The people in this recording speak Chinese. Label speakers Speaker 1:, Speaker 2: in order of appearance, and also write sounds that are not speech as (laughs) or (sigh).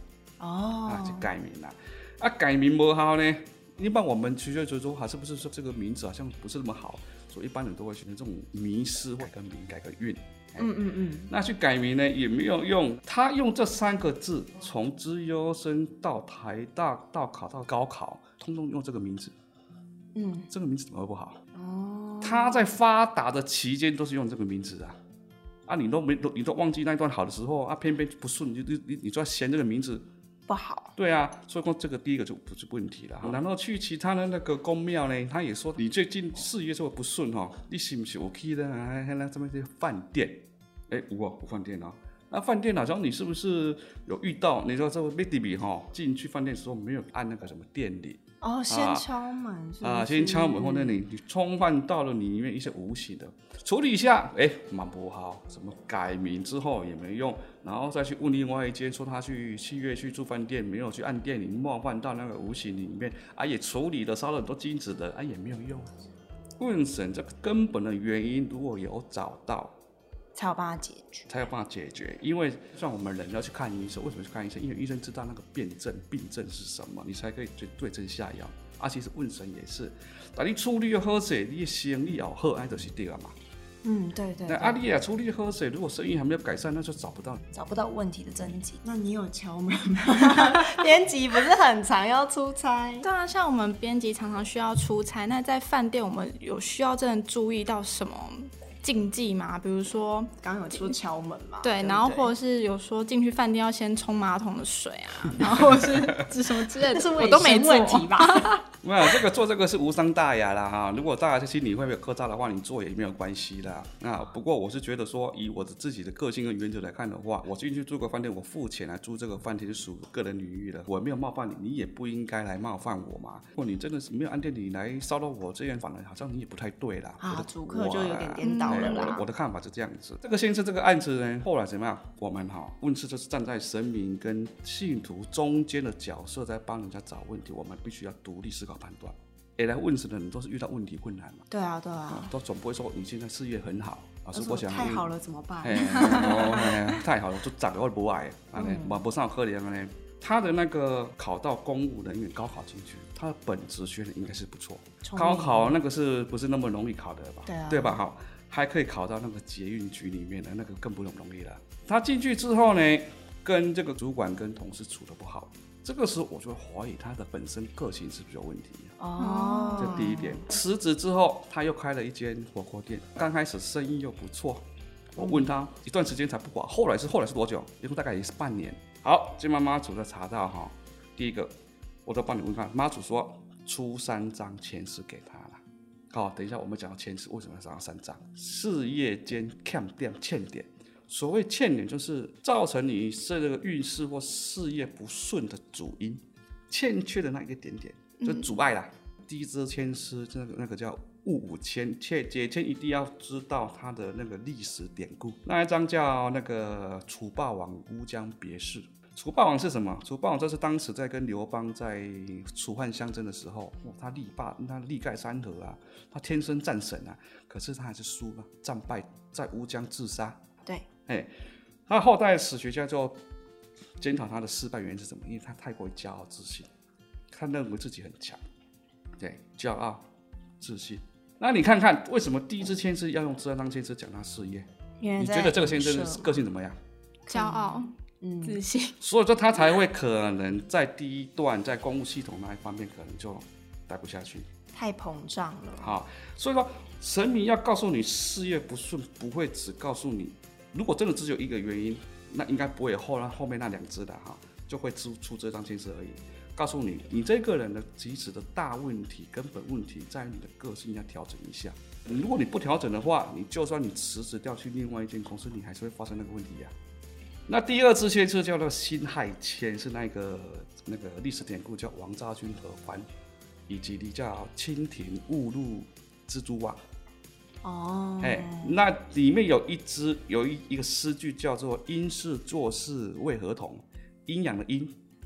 Speaker 1: 啊，
Speaker 2: 哦。
Speaker 1: 去改名啦、啊。改名不好呢，一般我们其实就说，还啊是不是说这个名字好像不是那么好，所以一般人都会选择这种迷失或改个名改个运。
Speaker 2: 嗯嗯嗯，
Speaker 1: 那去改名呢也没有用，他用这三个字，从资优生到台大到考到高考，通通用这个名字，
Speaker 2: 嗯，
Speaker 1: 这个名字怎么会不好？
Speaker 2: 哦，
Speaker 1: 他在发达的期间都是用这个名字啊，啊，你都没都你都忘记那一段好的时候啊，偏偏不顺，你就你你就要嫌这个名字，
Speaker 2: 不好，
Speaker 1: 对啊，所以说这个第一个就不是问题了哈。然后去其他的那个宫庙呢，他也说你最近事业做得不顺哦，你是不是有去的啊？那这么些饭店，哎，有哦，有饭店哦。那饭店好像你是不是有遇到？你说这个 m i d i 哈，进去饭店的时候没有按那个什么电铃，
Speaker 3: 啊
Speaker 2: 哦，先敲门是不
Speaker 1: 啊，
Speaker 2: 是
Speaker 1: 先敲门后呢，你你冲犯到了你里面一些无形的，处理一下，哎，蛮不好，什么改名之后也没用，然后再去问另外一间说他去七月去住饭店，没有去按店里冒犯到那个无形里面，啊也处理了，烧了很多金子的，啊也没有用。问神这个根本的原因，如果有找到，
Speaker 2: 才有办法解决。
Speaker 1: 才有办法解决。因为像我们人要去看医生，为什么去看医生？因为医生知道那个辨证病症是什么，你才可以对对症下药。啊，其实问神也是，但你处理好水，你的生意好好，那就是对了嘛。
Speaker 2: 嗯，对对
Speaker 1: 那阿丽啊，处理好水，如果生意还没有改善，那就找不到
Speaker 2: 找不到问题的症结。那你有敲门吗？ (laughs) 编辑不是很常要出差？
Speaker 3: 对啊，像我们编辑常常需要出差，那在饭店我们有需要真的注意到什么禁忌吗？比如说，
Speaker 2: (laughs) 刚刚有说敲门嘛？
Speaker 3: 对，
Speaker 2: 不
Speaker 3: 然后或者是有说进去饭店要先冲马桶的水啊，然后是
Speaker 2: (laughs)
Speaker 3: 指什么之类
Speaker 2: 这是
Speaker 3: 的，
Speaker 2: 卫
Speaker 3: 我都没
Speaker 2: 生
Speaker 3: 做
Speaker 2: 问题 (laughs) 吧？
Speaker 1: 没有这个做这个是无伤大雅啦哈。如果大家在心里会不会有疙瘩的话，你做也没有关系啦。那不过我是觉得说，以我的自己的个性跟原则来看的话，我进去住个饭店，我付钱来住这个饭店是属于个人领域的，我没有冒犯你，你也不应该来冒犯我
Speaker 2: 嗯
Speaker 1: 嘛。如果你真的是没有按店里来骚扰我，这样反而好像你也不太对啦。我
Speaker 2: 啊
Speaker 1: 的，
Speaker 2: 主客就有点颠倒
Speaker 1: 对
Speaker 2: 了
Speaker 1: 我的
Speaker 2: 啦
Speaker 1: 我。的看法是这样子，这个先生这个案子呢，后来怎么样？我们哈、问世就是站在神明跟信徒中间的角色，在帮人家找问题，我们必须要独立思考判断。也来问世的人都是遇到问题困难嘛，
Speaker 2: 对啊，对啊
Speaker 1: 啊，，都总不会说你现在事业很好，老师我想
Speaker 2: 太好了，怎么办？
Speaker 1: 嗯哎，哦哎太好了，就长得我不爱，安尼嘛不上可怜安尼。他的那个考到公务人员高考进去，他的本职学历应该是不错。
Speaker 2: 聪明
Speaker 1: 高考那个是不是那么容易考的吧？
Speaker 2: 对啊
Speaker 1: 吧？好，还可以考到那个捷运局里面的那个更不容易了。他进去之后呢，跟这个主管跟同事处的不好，这个时候我就怀疑他的本身个性是不是有问题、啊
Speaker 2: 哦，
Speaker 1: 这第一点，辞职之后，他又开了一间火锅店，刚开始生意又不错。我问他一段时间才不管，后来是后来是多久？一共大概也是半年。好，金妈妈组的查到哈，第一个我都帮你问看，妈祖说出三张前世给他了。好，等一下我们讲到前世为什么要讲到三张？事业间欠点欠点，所谓欠点就是造成你这个运势或事业不顺的主因，欠缺的那一个点点就阻碍啦。第一支签诗，那个那个叫戊午签，切解签一定要知道它的那个历史典故。那一张叫那个楚霸王乌江别室。楚霸王是什么？楚霸王这是当时在跟刘邦在楚汉相争的时候，哇，他力霸，他力盖山河啊，他天生战神啊，可是他还是输了，战败在乌江自杀。
Speaker 2: 对，
Speaker 1: 哎，那后代史学家就检讨他的失败原因是什么？因为他太过于骄傲自信，他认为自己很强，对，骄傲自信。那你看看为什么第一支签诗要用这张签诗讲他事业？
Speaker 2: 因为
Speaker 1: 你
Speaker 2: 在
Speaker 1: 觉得这个先生
Speaker 2: 影
Speaker 1: 的
Speaker 2: 射
Speaker 1: 个性怎么样？
Speaker 3: 骄傲、
Speaker 2: 嗯
Speaker 3: 自信，
Speaker 1: 所以说他才会可能在第一段在公务系统那一方面可能就待不下去。
Speaker 2: 太膨胀了，
Speaker 1: 好，所以说神明要告诉你事业不顺，不会只告诉你，如果真的只有一个原因，那应该不会有后后面那两只的哈，就会出出这张签纸而已。告诉你，你这个人的即使的大问题、根本问题在于你的个性要调整一下。如果你不调整的话，你就算你辞职调去另外一间公司，你还是会发生那个问题呀、那第二支签是叫做辛亥签，是那个那个历史典故叫王昭君和番，以及你叫蜻蜓误入蜘蛛网。
Speaker 2: 哦，
Speaker 1: 哎、那里面有一支有一一个诗句叫做“因事做事为何同”，阴阳的阴，